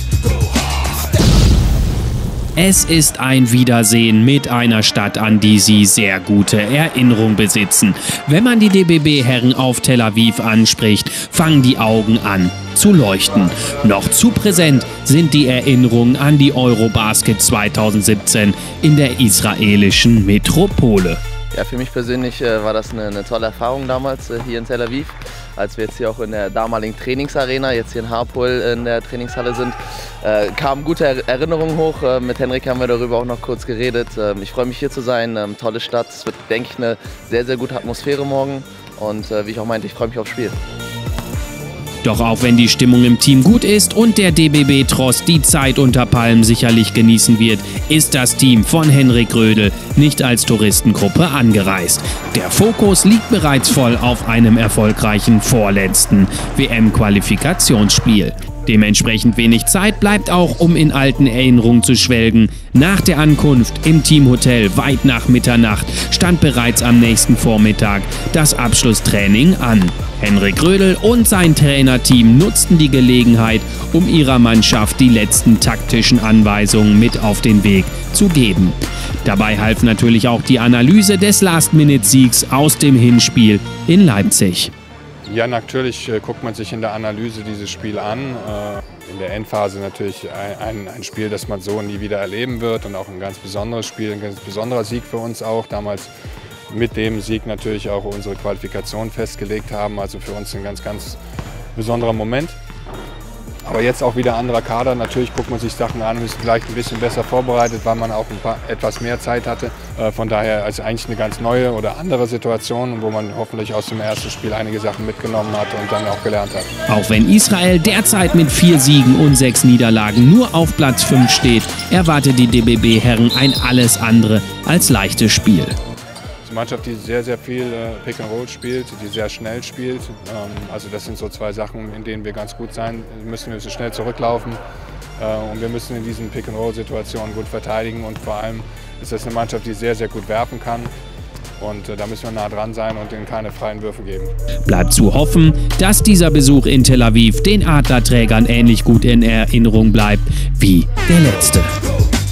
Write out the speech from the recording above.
Es ist ein Wiedersehen mit einer Stadt, an die sie sehr gute Erinnerung besitzen. Wenn man die DBB-Herren auf Tel Aviv anspricht, fangen die Augen an zu leuchten. Noch zu präsent sind die Erinnerungen an die Eurobasket 2017 in der israelischen Metropole. Ja, für mich persönlich äh, war das eine, eine, tolle Erfahrung damals äh, hier in Tel Aviv, als wir jetzt hier auch in der damaligen Trainingsarena, jetzt hier in Harpol in der Trainingshalle sind, äh, kamen gute er Erinnerungen hoch. Äh, mit Henrik haben wir darüber auch noch kurz geredet. Ähm, ich freue mich hier zu sein, ähm, tolle Stadt. Es wird, denke ich, eine sehr, sehr gute Atmosphäre morgen und äh, wie ich auch meinte, ich freue mich aufs Spiel. Doch auch wenn die Stimmung im Team gut ist und der DBB Trost die Zeit unter Palmen sicherlich genießen wird, ist das Team von Henrik Rödel nicht als Touristengruppe angereist. Der Fokus liegt bereits voll auf einem erfolgreichen vorletzten WM-Qualifikationsspiel. Dementsprechend wenig Zeit bleibt auch, um in alten Erinnerungen zu schwelgen. Nach der Ankunft im Teamhotel weit nach Mitternacht stand bereits am nächsten Vormittag das Abschlusstraining an. Henrik Rödel und sein Trainerteam nutzten die Gelegenheit, um ihrer Mannschaft die letzten taktischen Anweisungen mit auf den Weg zu geben. Dabei half natürlich auch die Analyse des Last-Minute-Siegs aus dem Hinspiel in Leipzig. Ja, natürlich äh, guckt man sich in der Analyse dieses Spiel an. Äh, in der Endphase natürlich ein, ein, Spiel, das man so nie wieder erleben wird und auch ein ganz besonderes Spiel, ein ganz besonderer Sieg für uns auch. Damals mit dem Sieg natürlich auch unsere Qualifikation festgelegt haben. Also für uns ein ganz, ganz besonderer Moment. Aber jetzt auch wieder anderer Kader. Natürlich guckt man sich Sachen an, ist vielleicht ein bisschen besser vorbereitet, weil man auch paar, etwas mehr Zeit hatte. Äh, von daher also eigentlich eine ganz neue oder andere Situation, wo man hoffentlich aus dem ersten Spiel einige Sachen mitgenommen hat und dann auch gelernt hat. Auch wenn Israel derzeit mit vier Siegen und sechs Niederlagen nur auf Platz 5 steht, erwartet die DBB-Herren ein alles andere als leichtes Spiel. Mannschaft, die sehr, sehr viel äh, Pick and Roll spielt, die sehr schnell spielt. Ähm, also das sind so zwei Sachen, in denen wir ganz gut sein müssen. Wir müssen schnell zurücklaufen äh, und wir müssen in diesen Pick and Roll Situationen gut verteidigen und vor allem ist das eine Mannschaft, die sehr, sehr gut werfen kann. Und äh, da müssen wir nah dran sein und ihnen keine freien Würfe geben. Bleibt zu hoffen, dass dieser Besuch in Tel Aviv den Adlerträgern ähnlich gut in Erinnerung bleibt wie der letzte.